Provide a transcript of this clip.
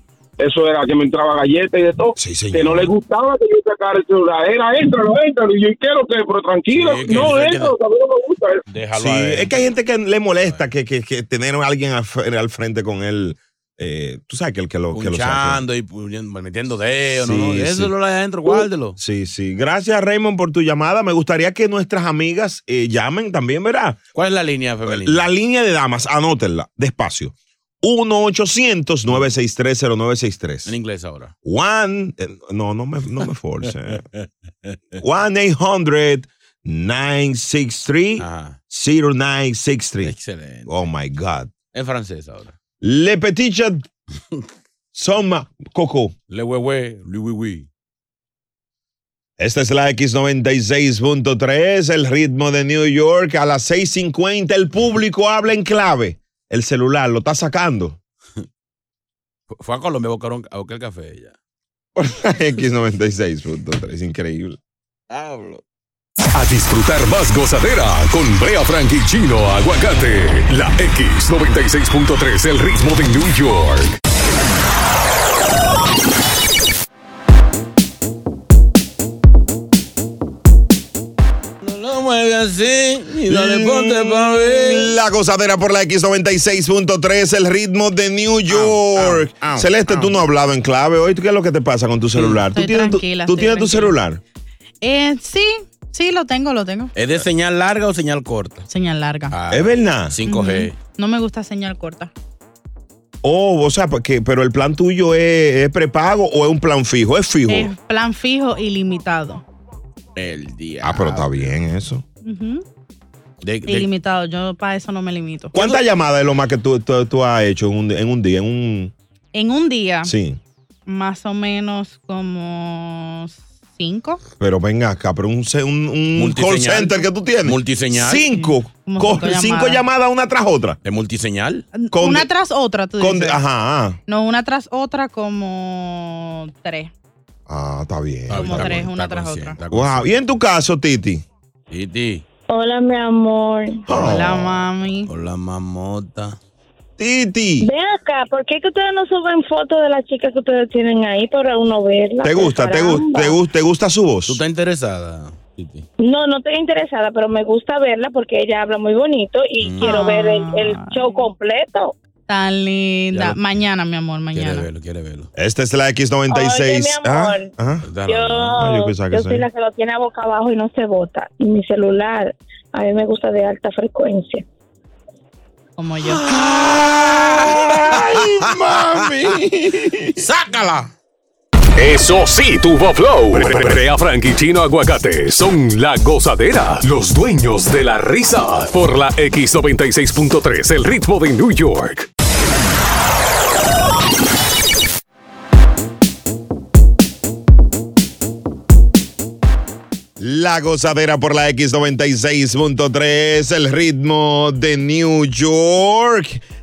eso era que me entraba galleta y de todo. Sí, señor. Que no le gustaba que yo sacara el celular. Era, éntralo, éntralo. Y yo quiero que, pero tranquilo. Sí, que no, dice que éntralo, no. que a mí no me gusta. Déjalo Sí, adentro. es que hay gente que le molesta que, que- que tener a alguien al, fre- al frente con él. eh, tú sabes que el que lo, que lo saca. Punchando y pu- metiendo dedos. Sí, no, no. Eso sí. lo de adentro, guárdelo. Sí, sí. Gracias, Raymond, por tu llamada. Me gustaría que nuestras amigas eh, llamen también, ¿verdad? ¿Cuál es la línea femenina? La línea de damas, anótenla, despacio. 1-800-963-0963. En inglés ahora. One, eh, no, no me, no me force. eh. One 800 963 Ajá. 0963. Excelente. Oh my God. En francés ahora. Le petit chat. Soma Coco. Le huehue, le huihui. Esta es la X96.3, el ritmo de New York. A las 6.50 el público habla en clave. El celular lo está sacando. Fu- Fue a Colombia a buscar, un- a buscar el café ella. X96.3, increíble. Hablo. A disfrutar más gozadera con Brea Frank y Chino Aguacate. La X96.3, el ritmo de New York. No lo mueve así y dale ponte pa' ver. Mm, La gozadera por la X96.3, el ritmo de New York. au, au, Celeste, tú au. no has hablado en clave hoy. ¿Qué es lo que te pasa con tu celular? ¿Tú Estoy tienes, tu, tranquila, tú estoy tienes tu tranquila. celular? Eh, sí, sí, lo tengo, lo tengo. ¿Es de señal larga o señal corta? Señal larga. Ah, ¿Es verdad? 5G. Ujú. No me gusta señal corta. Oh, o sea, porque, pero el plan tuyo es, es prepago o es un plan fijo, es fijo. Es plan fijo ilimitado. El día. ah, pero está bien eso. Ujú. De- de- Ilimitado, yo para eso no me limito. ¿Cuántas llamadas es lo más que tú, tú- tú has hecho en un, en un día? En un, En un día, Sí. más o menos como cinco. Pero venga acá, pero un, ce- un, un call Multiseñal. center que tú tienes. Multiseñal. Cinco. Como Co- cinco llamadas. cinco llamadas una tras otra. ¿Es multiseñal? Con- una tras otra, tú Con- dices. ajá. ajá. No, una tras otra como tres. Ah, está bien. Está bien, está tres, bien, una está tras consciente, otra. está Wow. consciente. Y en tu caso, Titi. Y ti. Hola, mi amor. Hola, Oh, mami. Hola, mamota. Titi. Ven acá, ¿por qué que ustedes no suben fotos de las chicas que ustedes tienen ahí para uno verlas? Pues, ¿Te gusta, te, gu- Caramba. te, gu- te gusta su voz? ¿Tú estás interesada? Titi? No, no estoy interesada, pero me gusta verla porque ella habla muy bonito Ah. y Mm. quiero ver el, el Ay. show completo. Tan Ya linda. lo- Mañana, mi amor, Quiere mañana. verlo, quiere verlo. Esta es la X96. Oye, mi amor. Ah, ajá. Está Yo, raro. yo pensaba que yo sí. soy la que lo tiene a boca abajo y no se bota. Y mi celular, a mí me gusta de alta frecuencia. Como yo. ¡Ay, mami! ¡Sácala! Eso sí, tuvo flow. Brea Frank y Chino Aguacate son la gozadera, los dueños de la risa. Por la X96.3, el ritmo de New York. La gozadera por la X96.3, el ritmo de New York.